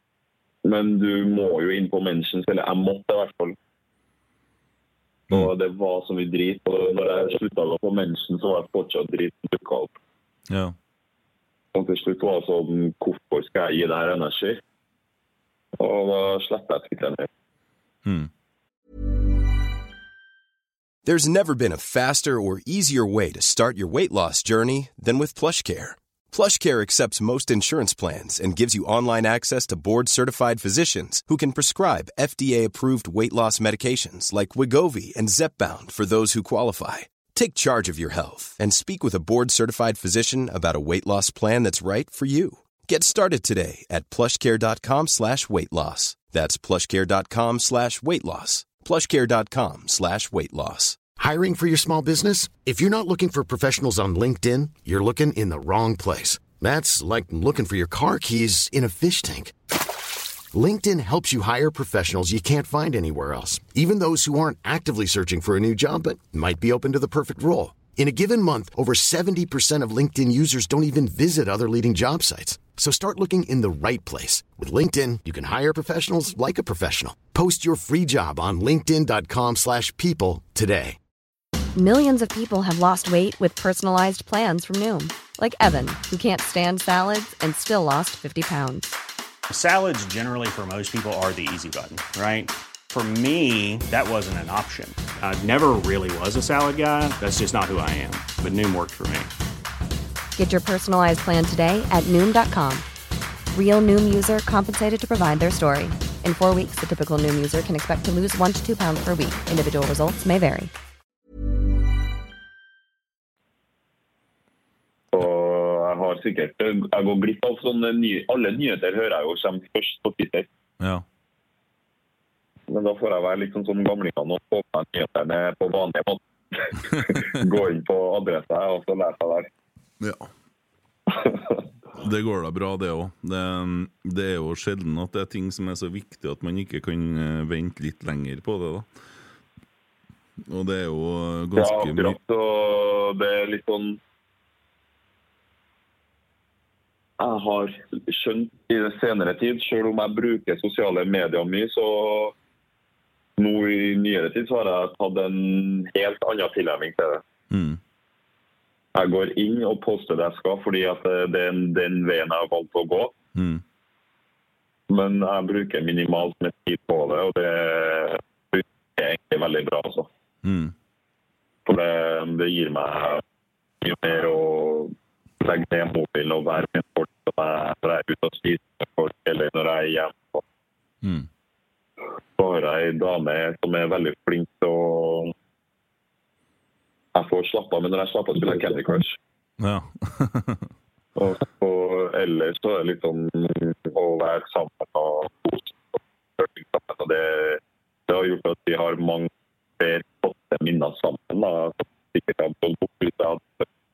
Men du må jo inn på mentions, eller jeg måtte i hvert fall. Og Mm. det var så mye drit. Og når jeg slutta å få på mention, så var jeg fortsatt drit dukka opp. Ja. Og til slutt var det sånn Hvorfor skal jeg gi det her energi? Og da sletta jeg Twitteren helt. Mm. There's never been a faster or easier way to start your weight loss journey than with PlushCare. PlushCare accepts most insurance plans and gives you online access to board-certified physicians who can prescribe FDA-approved weight loss medications like Wigovi and Zepbound for those who qualify. Take charge of your health and speak with a board-certified physician about a weight loss plan that's right for you. Get started today at plushcare.com slash weight loss. That's plushcare.com slash weight loss. plushcare.com slash weight loss. Hiring for your small business? If you're not looking for professionals on LinkedIn, you're looking in the wrong place. That's like looking for your car keys in a fish tank. LinkedIn helps you hire professionals you can't find anywhere else, even those who aren't actively searching for a new job but might be open to the perfect role. In a given month, over 70% of LinkedIn users don't even visit other leading job sites. So start looking in the right place. With LinkedIn, you can hire professionals like a professional. Post your free job on linkedin.com/people slash people today. Millions of people have lost weight with personalized plans from Noom, like Evan, who can't stand salads and still lost 50 pounds. Salads, generally, for most people, are the easy button, right? For me, that wasn't an option. I never really was a salad guy. That's just not who I am. But Noom worked for me. Get your personalized plan today at Noom.com. Real Noom user compensated to provide their story. In four weeks, the typical Noom user can expect to lose one to two pounds per week. Individual results may vary. Og jeg har sikkert Jeg går glipp av sånne nye Alle nyheter hører jeg jo kommer først på Twitter. Ja. Men da får jeg være litt sånn som gamlingene og få meg nyhetene på vanlig måte. Gå inn på adressa og så lese der. Ja. Det går da bra, det òg. Det, det er jo sjelden at det er ting som er så viktig at man ikke kan eh, vente litt lenger på det, da. Og det er jo ganske mye Ja, akkurat. Og det er litt sånn Jeg har skjønt i det senere tid, selv om jeg bruker sosiale medier mye, så nå i nyere tid så har jeg tatt en helt annen tilnærming til det. mm. Jeg går inn og poster det jeg skal, fordi at det er den, veien jeg har valgt å gå. Mm. Men jeg bruker minimalt med tid på det, og det funker egentlig veldig bra. Altså. Mm. For det, det gir meg mye mer å legge ned mobilen og være med folk når jeg er ute og spiser folk, eller når jeg er hjemme. Mm. Så har jeg ei dame som er veldig flink til å Jeg får slappe av, men når jeg slapper av, spiller jeg Candy Crush. Ja. Og og, ellers så er det litt sånn å være sammen og kose sammen. Det, det har gjort at vi har mange flere flotte minner sammen. Da. Sikkert har boldt opp